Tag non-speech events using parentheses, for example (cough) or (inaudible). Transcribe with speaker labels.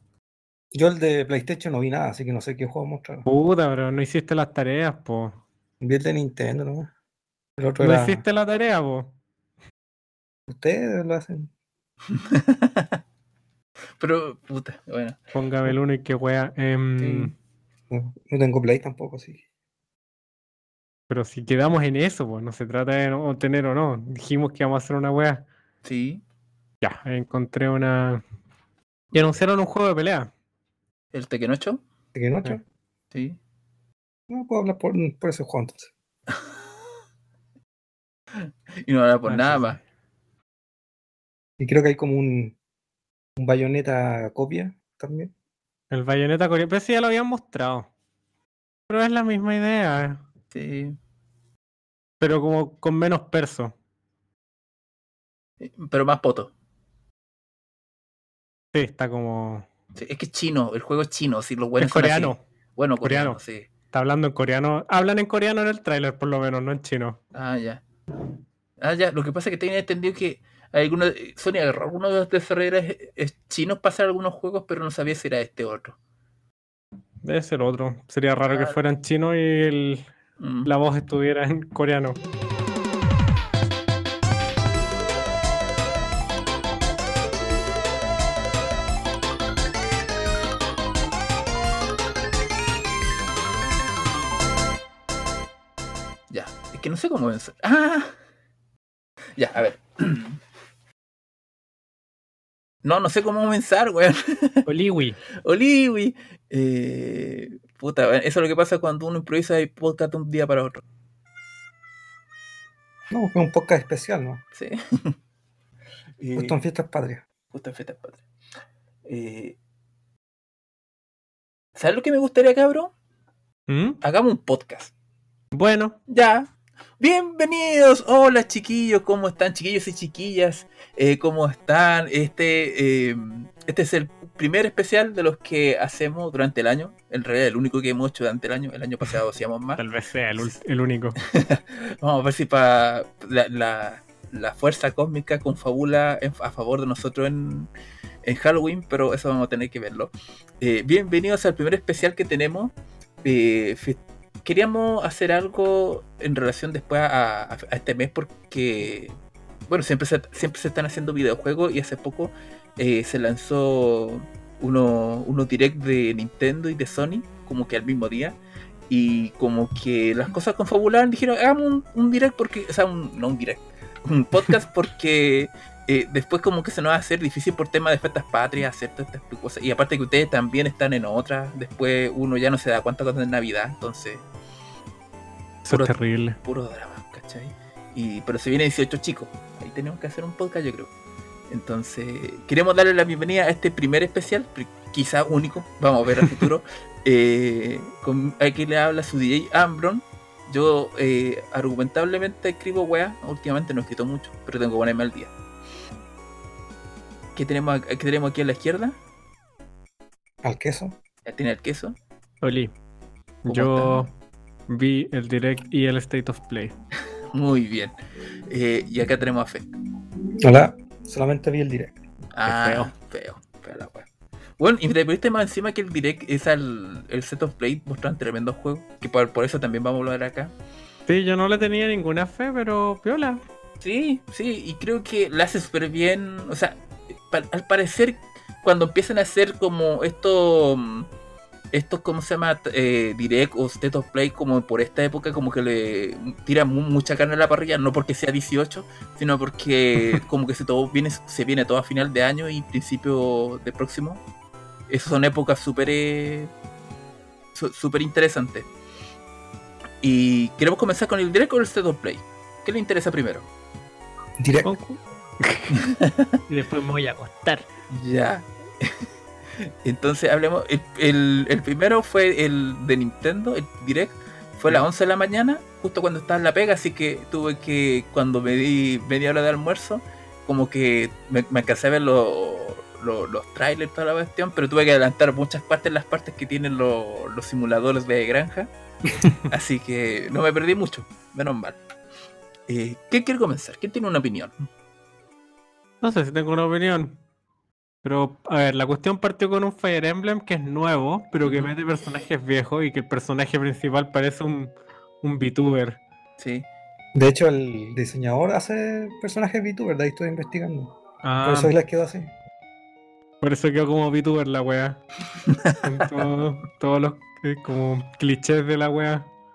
Speaker 1: Yo el de PlayStation no vi nada, así que no sé qué juego mostrar.
Speaker 2: Puta, pero no hiciste las tareas, po.
Speaker 1: Vi el de Nintendo, ¿no? El otro
Speaker 2: No
Speaker 1: era...
Speaker 2: hiciste la tarea, po.
Speaker 1: Ustedes lo hacen. (laughs)
Speaker 3: Pero, puta, bueno.
Speaker 2: Póngame el uno y que wea. Em,
Speaker 3: Sí.
Speaker 1: No, no tengo Play tampoco, sí.
Speaker 2: Pero si quedamos en eso, pues no se trata de no tener o no. Dijimos que íbamos a hacer una wea.
Speaker 3: Sí.
Speaker 2: Ya, encontré una. Y anunciaron un juego de pelea.
Speaker 3: ¿El Tekken 8?
Speaker 1: ¿De qué noche?
Speaker 3: Sí.
Speaker 1: No puedo hablar por, por ese juego entonces. (laughs)
Speaker 3: Y no habla por
Speaker 2: Ah,
Speaker 3: nada
Speaker 2: sí,
Speaker 3: más.
Speaker 1: Y creo que hay como un, un bayoneta copia también.
Speaker 2: El bayoneta coreano. Pero sí ya lo habían mostrado. Pero es la misma idea.
Speaker 3: Sí.
Speaker 2: Pero como con menos perso.
Speaker 3: Pero más poto.
Speaker 2: Sí, está como.
Speaker 3: Sí, es que es chino, el juego es chino, si los buenos
Speaker 2: es
Speaker 3: son así.
Speaker 2: coreano.
Speaker 3: Bueno,
Speaker 2: Coreano.
Speaker 3: coreano, sí.
Speaker 2: Está hablando en coreano. Hablan en coreano en el tráiler, por lo menos, no en chino.
Speaker 3: Ah, ya. Ah, ya. Lo que pasa es que tenía entendido que algunos, Sony agarró algunos de los desarrolladores eh, chinos para hacer algunos juegos, pero no sabía si era este otro.
Speaker 2: Debe ser otro. Sería raro que
Speaker 3: Ah.
Speaker 2: fuera en chino y el-
Speaker 3: Mm.
Speaker 2: la voz estuviera en coreano.
Speaker 3: Cómo pensar. Ah. Ya, a ver. No, no sé cómo comenzar, weón.
Speaker 2: Oliwi.
Speaker 3: Oliwi. Eh, puta, eso es lo que pasa cuando uno improvisa el podcast de un día para otro.
Speaker 1: No, fue un podcast especial, ¿no?
Speaker 3: Sí. (laughs)
Speaker 1: Justo en fiestas patrias.
Speaker 3: Justo en Fiestas Patrias. Eh, ¿Sabes lo que me gustaría, cabrón?
Speaker 2: ¿Mm?
Speaker 3: Hagamos un podcast.
Speaker 2: Bueno,
Speaker 3: Ya. Bienvenidos. Hola, chiquillos. ¿Cómo están, chiquillos y chiquillas? Eh, ¿Cómo están? Este, eh, este es el primer especial de los que hacemos durante el año. En realidad, el único que hemos hecho durante el año. El año pasado hacíamos más.
Speaker 2: tal vez sea el, único. (laughs)
Speaker 3: Vamos a ver si para la, la- la fuerza cósmica confabula en- a favor de nosotros en, en Halloween, pero eso vamos a tener que verlo. Eh, bienvenidos al primer especial que tenemos. Eh, queríamos hacer algo en relación después a, este mes porque, bueno, siempre se, siempre se están haciendo videojuegos y hace poco eh, se lanzó uno, uno direct de Nintendo y de Sony, como que al mismo día. Y como que las cosas confabularon, dijeron, hagamos un, un direct porque, o sea, un, no un direct, un podcast porque eh, después como que se nos va a hacer difícil por tema de fiestas patrias hacer todas estas cosas. Y aparte que ustedes también están en otras, después uno ya no se da cuenta cuando es Navidad, entonces,
Speaker 2: Eso
Speaker 3: Puro-
Speaker 2: es terrible.
Speaker 3: puro drama, ¿cachai? Y, pero se viene 18 chicos, ahí tenemos que hacer un podcast yo creo. Entonces, queremos darle la bienvenida a este primer especial, quizá único, vamos a ver al futuro. (laughs) Eh, con, aquí le habla su DJ Ambron. Yo eh, argumentablemente escribo weá, últimamente no he escrito mucho, pero tengo que ponerme al día. ¿Qué tenemos, qué tenemos aquí a la izquierda?
Speaker 1: Al queso.
Speaker 3: Ya tiene el queso.
Speaker 2: Oli,
Speaker 3: ¿Cómo
Speaker 2: yo vi el direct y el State of Play. (laughs)
Speaker 3: Muy bien. Eh, y acá tenemos a Fe.
Speaker 1: Hola. Solamente vi el direct.
Speaker 3: Ah,
Speaker 2: feo.
Speaker 3: feo. Feo la weá. Bueno, y te viste más encima que el direct es el, el set of play mostraron tremendo juego. Que por, por eso también vamos a hablar acá.
Speaker 2: Sí, yo no le tenía ninguna fe, pero piola.
Speaker 3: Sí, sí, y creo que la hace súper bien. O sea, al parecer, cuando empiezan a hacer como esto. mm, Estos, ¿cómo se llama? Eh, direct o State of Play, como por esta época, como que le tira mu- mucha carne a la parrilla, no porque sea 18, sino porque (laughs) como que se, todo viene, se viene todo a final de año y principio de próximo. Esas son épocas súper eh, su- súper interesantes. Y queremos comenzar con el direct o el State of Play. ¿Qué le interesa primero?
Speaker 1: Direct. (laughs)
Speaker 2: y después me voy a acostar.
Speaker 3: Ya. Entonces hablemos. El, el- el primero fue el de Nintendo, el Direct. Fue a las 11 de la mañana, justo cuando estaba en la pega, así que tuve que, cuando me di media hora de almuerzo, como que me, me alcancé a ver los, los, los trailers, toda la cuestión, pero tuve que adelantar muchas partes, las partes que tienen los, los simuladores de granja. (laughs) así que no me perdí mucho, menos mal. Eh, ¿Quién quiere comenzar? ¿Quién tiene una opinión?
Speaker 2: No sé si tengo una opinión. Pero, a ver, la cuestión partió con un Fire Emblem que es nuevo, pero que mete personajes viejos y que el personaje principal parece un, un VTuber.
Speaker 3: Sí.
Speaker 1: De hecho, el diseñador hace personajes VTuber, de ahí estoy investigando.
Speaker 2: Ah,
Speaker 1: Por eso les quedó así.
Speaker 2: por eso quedó como VTuber la wea. Todo- todos los eh, como clichés de la wea.